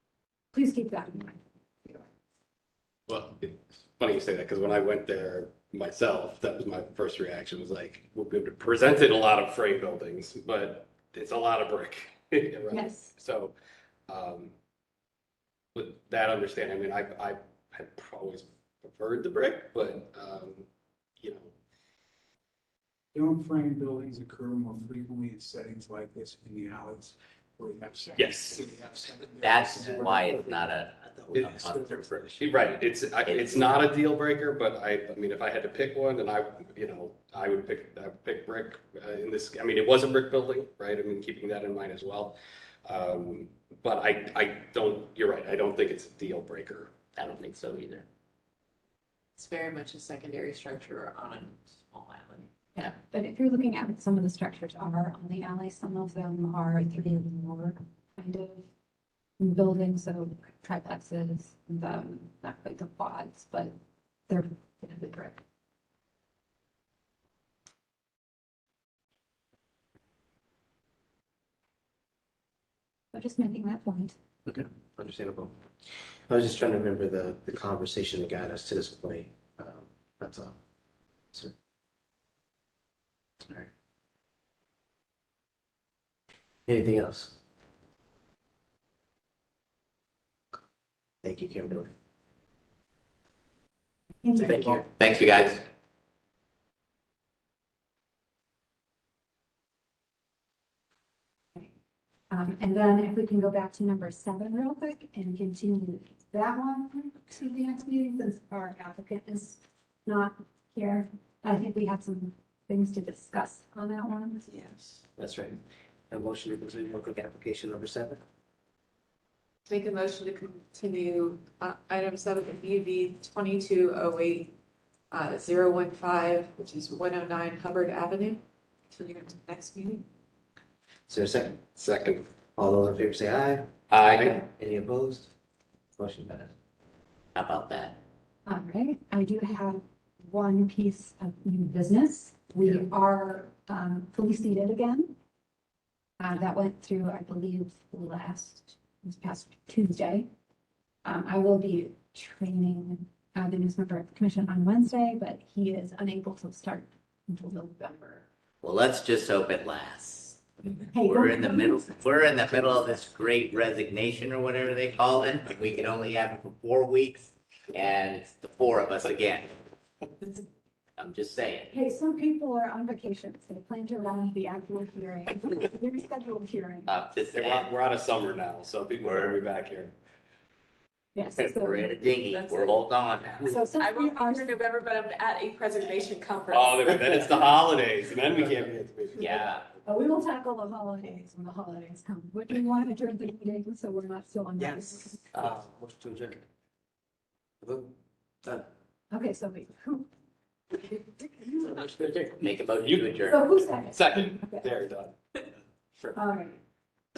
Please keep that in mind. Well, it's funny you say that, because when I went there myself, that was my first reaction, was like, we'll be able to present it in a lot of frame buildings, but it's a lot of brick. around. Yes, So, um, with that understanding, I mean, I, I had always preferred the brick, but, um, you know, Don't frame buildings occur more frequently in settings like this in the alleys where you have. second- Yes. where you have second- That's why it's not a, a It's- monster for You're Right, it's, I- it's not a deal breaker, but I, I mean, if I had to pick one, and I, you know, I would pick, I would pick brick uh, in this, I mean, it was a brick building, right? I mean, keeping that in mind as well. Um, But I, I don't, you're right, I don't think it's a deal breaker. I don't think so either. It's very much a secondary structure on a small island. but if you're looking at what some of the structures are on the alley, some of them are three or more kind of buildings, so triplexes, the, not quite the quads, but they're kind of the brick. So just making that point. Understandable. I was just trying to remember the, the conversation that got us to this point. Um, That's all. So. All right. Anything else? Thank you, Kimberly. Thank you. Thank you, guys. Um, and then if we can go back to number seven real quick and continue that one to the next meeting, since our applicant is not here. I think we have some things to discuss on that one. Yes. That's right. A motion to continue work with application number seven. Make a motion to continue uh, item seven, UV twenty-two oh eight uh, zero one five, which is one oh nine Hubbard Avenue, till you to the next meeting. Is there a second? Second, All those in favor say aye. Hi, Any opposed? Motion passed. how about that? All right, I do have one piece of new business. We are um, fully seated again. Uh, That went through, I believe, last, this past Tuesday. Um, I will be training uh, the news member of the commission on Wednesday, but he is unable to start until November. Well, let's just hope it lasts. Hey, We're don't- in the middle, we're in the middle of this great resignation or whatever they call it. We can only have it for four weeks and it's the four of us again. I'm just saying. Hey, some people are on vacation, so they plan to run the actual hearing, the scheduled hearing. I'm just we're out saying. we're out of summer now, so people are gonna be back here. Yes, We're so in a dinghy. We're holding on now. so since we are November, but I'm at a preservation conference. Oh, then it's the holidays, and then we can't be at the meeting. Yeah. But we will tackle the holidays when the holidays come. Would we want to adjourn the meeting so we're not still on? that? Yes. Uh, motion to adjourn. Vote. Done. Okay, so wait, who? Motion to adjourn. Make a motion to adjourn. So who's second? Second, Okay, there, done. All right.